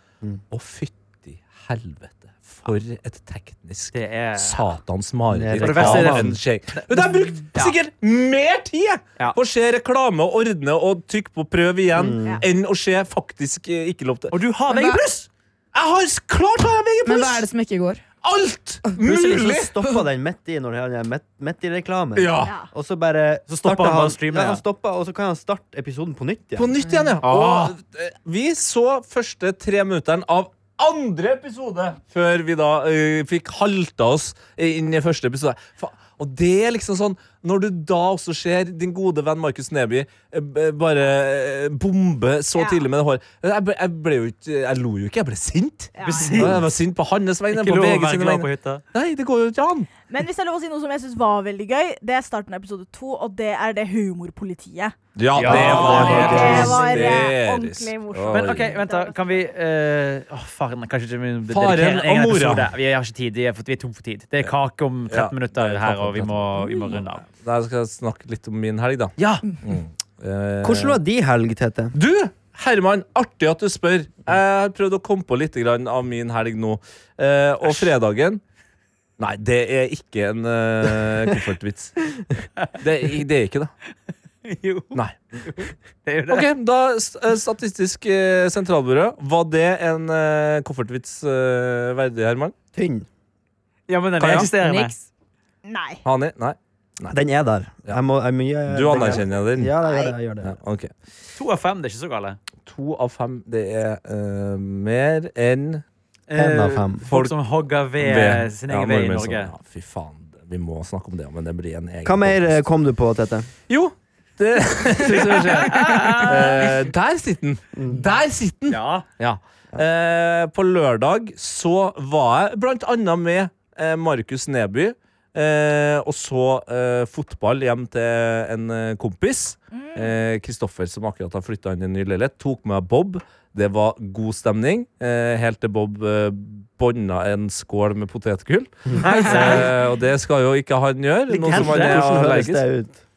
Mm. Og fytti helvete, for et teknisk Det er Satans Det mareritt. er av det verste er det- en skjegg. Men De har brukt sikkert mer tid Ja. på å se reklame og ordne og trykke på prøv igjen Ja. enn å se faktisk eh, ikke lov til Og du har Men VG+. hva- Jeg har s- klart har jeg Men hva er VG+! det som ikke går? Alt Plutselig så mulig! stoppa den midt i når han er midt, midt i reklamen. Ja. Ja. Og så bare Så stopper starter han bare å streame, ja, ja. han stopper, og så kan han starte episoden på nytt På igjen. nytt igjen, ja. Ah. Og eh, vi så første tre minutteren av andre episode før vi da eh, fikk halta oss inn i første episode. Fa og det er liksom sånn Når du da også ser din gode venn Markus Neby eh, b- bare eh, bombe så Ja. tidlig med det håret jeg, ble- jeg ble jo ikke Jeg lo jo ikke, jeg ble sint. Ja, ja. Precis. Jeg var sint på hans vegne, på Ikke lov å VG være sine glad på vegne. hytta. Nei, det går jo ikke an. Men hvis det er lov å si noe som jeg syns var veldig gøy, det er starten av episode to, og det er det humorpolitiet. Ja, det var det var, hysterisk. eh, ordentlig morsomt. Men Oi. ok, vent da, kan vi uh, Faren, kanskje ikke vi Faren dedikerer en egen og mora. episode. Vi har ikke tid, vi er, for, vi er tom for tid Det er kake om 13 Ja, minutter det er kake her, om og vi må, vi må runde av Da skal jeg snakke litt om min helg, da. Ja, Eh, Hvordan var de helg, Tete? Du, Herman, artig at du spør. Jeg har prøvd å komme på litt grann av min helg nå. Eh, og fredagen Nei, det er ikke en eh, koffertvits. Det, er- det er ikke det. jo, Nei. det er jo det Ok, Da s- eh, Statistisk eh, sentralbyrå, var det en eh, koffertvits eh, verdig, Herman? Tynn. Ja, men den Kaja? er eksisterende Niks. Nei. Hani? Nei. Den er der. Jeg må, jeg, må- jeg, Du anerkjenner den? Eh, Ja, jeg gjør det. Jeg gjør det. Ja, ok. To av fem, det er ikke så gale To av fem. Det er eh, mer enn En av fem. Eh, Folk, som hogger ved, ved- sin Ja, egen vei i nordmenn som- Norge Ja, fy faen. Vi må snakke om det, men det blir en egen Hva mer eh, podcast. kom du på, Tete? Jo, det synes jeg skjer. Eh, der sitter Mm. den! Der sitter den! Ja, Ja. Eh, på lørdag så var jeg blant annet med eh, Markus Neby. Eh, og så eh, fotball hjem til en eh, kompis. Eh, Kristoffer, som akkurat har flytta inn i en ny leilighet, tok med Bob. Det var god stemning, eh, helt til Bob eh, bånda en skål med potetgull. Eh, og det skal jo ikke han gjøre, nå som han er Hvordan høres allergisk. det ut?